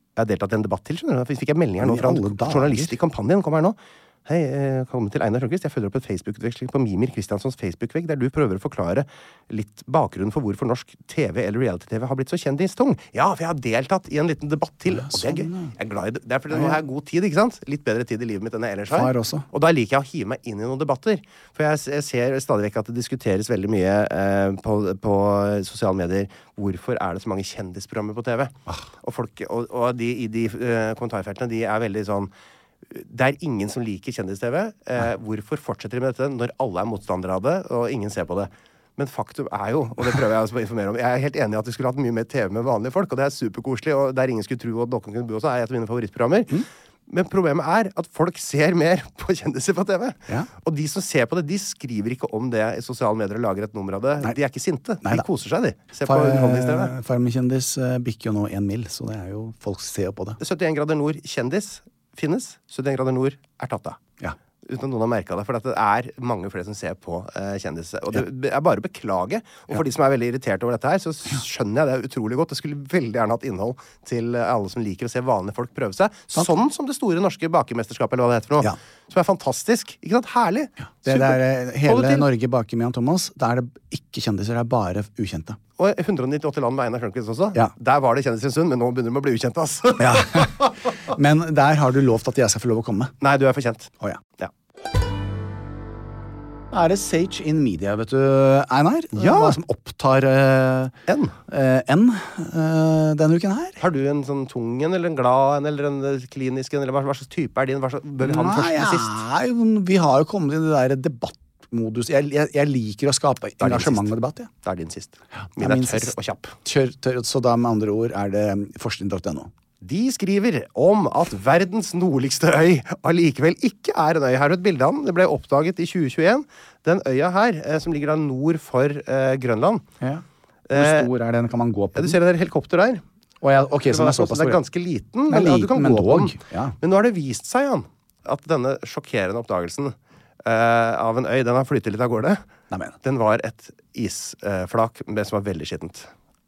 Jeg har deltatt i en debatt til, skjønner du. Fikk jeg melding her nå Men i fra alle en dager. journalist i kampanjen? Kom her nå. Hei, eh, velkommen til Einar Sundquist. Jeg følger opp et Facebook-utveksling på Mimir Kristiansons Facebook-vegg, der du prøver å forklare litt bakgrunnen for hvorfor norsk TV eller reality-TV har blitt så kjendistung. Ja, for jeg har deltatt i en liten debatt til, og det er sånn, gøy. Jeg er glad i det. Det er fordi nå har jeg god tid, ikke sant? Litt bedre tid i livet mitt enn jeg ellers har. Far også. Og da liker jeg å hive meg inn i noen debatter. For jeg, s- jeg ser stadig vekk at det diskuteres veldig mye eh, på, på sosiale medier hvorfor er det så mange kjendisprogrammer på TV. Ah. Og, folk, og, og de i de eh, kommentarfeltene de er veldig sånn det er ingen som liker kjendis-TV. Eh, hvorfor fortsetter de med dette når alle er motstandere av det, og ingen ser på det? Men faktum er jo, og det prøver jeg også å informere om Jeg er helt enig i at vi skulle hatt mye mer TV med vanlige folk, og det er superkoselig, og der ingen skulle tro at noen kunne bo også, er et av mine favorittprogrammer. Mm. Men problemet er at folk ser mer på kjendiser på TV. Ja. Og de som ser på det, de skriver ikke om det i sosiale medier og lager et nummer av det. Nei. De er ikke sinte. Nei da. de koser seg, de. Se på underholdningstv. Far- Farmen kjendis eh, bikker jo nå én mil, så det er jo folk ser jo på det. 71 grader nord kjendis finnes. 71 grader nord er tatt av. Ja. Uten at noen har merka det. For at det er mange flere som ser på eh, kjendiser. Og det er bare å beklage. Og for de som er veldig irritert over dette her, så skjønner jeg det utrolig godt. Jeg skulle veldig gjerne hatt innhold til eh, alle som liker å se vanlige folk prøve seg. Sånn som det store norske bakermesterskapet, eller hva det heter for noe. Ja. Som er fantastisk. Ikke sant? Herlig. Det Supert. der, eh, Få det hele til. Norge baker med Jan Thomas. Da er det ikke kjendiser, det er bare ukjente. Og 198 land med Einar Sjønkvist også. Ja. Der var det kjendiser en stund, men nå begynner de å bli altså. ukjente, ass. Men der har du lovt at jeg skal få lov å komme. Nei, du er for kjent. Å ja. Ja. Da er det Sage in Media, vet du, Einar. Ja. Hva som opptar eh, Enn. eh, N eh, denne uken her. Har du en sånn tung en, eller en glad en, eller en eh, klinisk en, eller hva, hva slags type er din? Hva slags, bør vi ha den først Nei, eller sist? jeg er jo- vi har jo kommet i det der debattmodus. Jeg, jeg, jeg liker å skape er det engasjement sist. med debatt. jeg. Det er din sist. det er Min er min tørr sist. og kjapp. Kjør, tør, så da med andre ord er det mm, forskning.no. De skriver om at verdens nordligste øy allikevel ikke er en øy. Her er et bilde av den. Det ble oppdaget i 2021. Den øya her, eh, som ligger da nord for eh, Grønland Hvor stor er den? Kan man gå Eh, på ja, Du den? ser det der helikopter der? Å, ja, ok, så den er Så såpass den sånn, er stor. ganske liten, Den er men, ja, du liten, kan men gå på dog. den. Ja. Men nå har det vist seg, Jan, at denne sjokkerende oppdagelsen eh, av en øy, den har flyttet litt av gårde. Nei, men. Den var et isflak eh, men som var veldig skittent.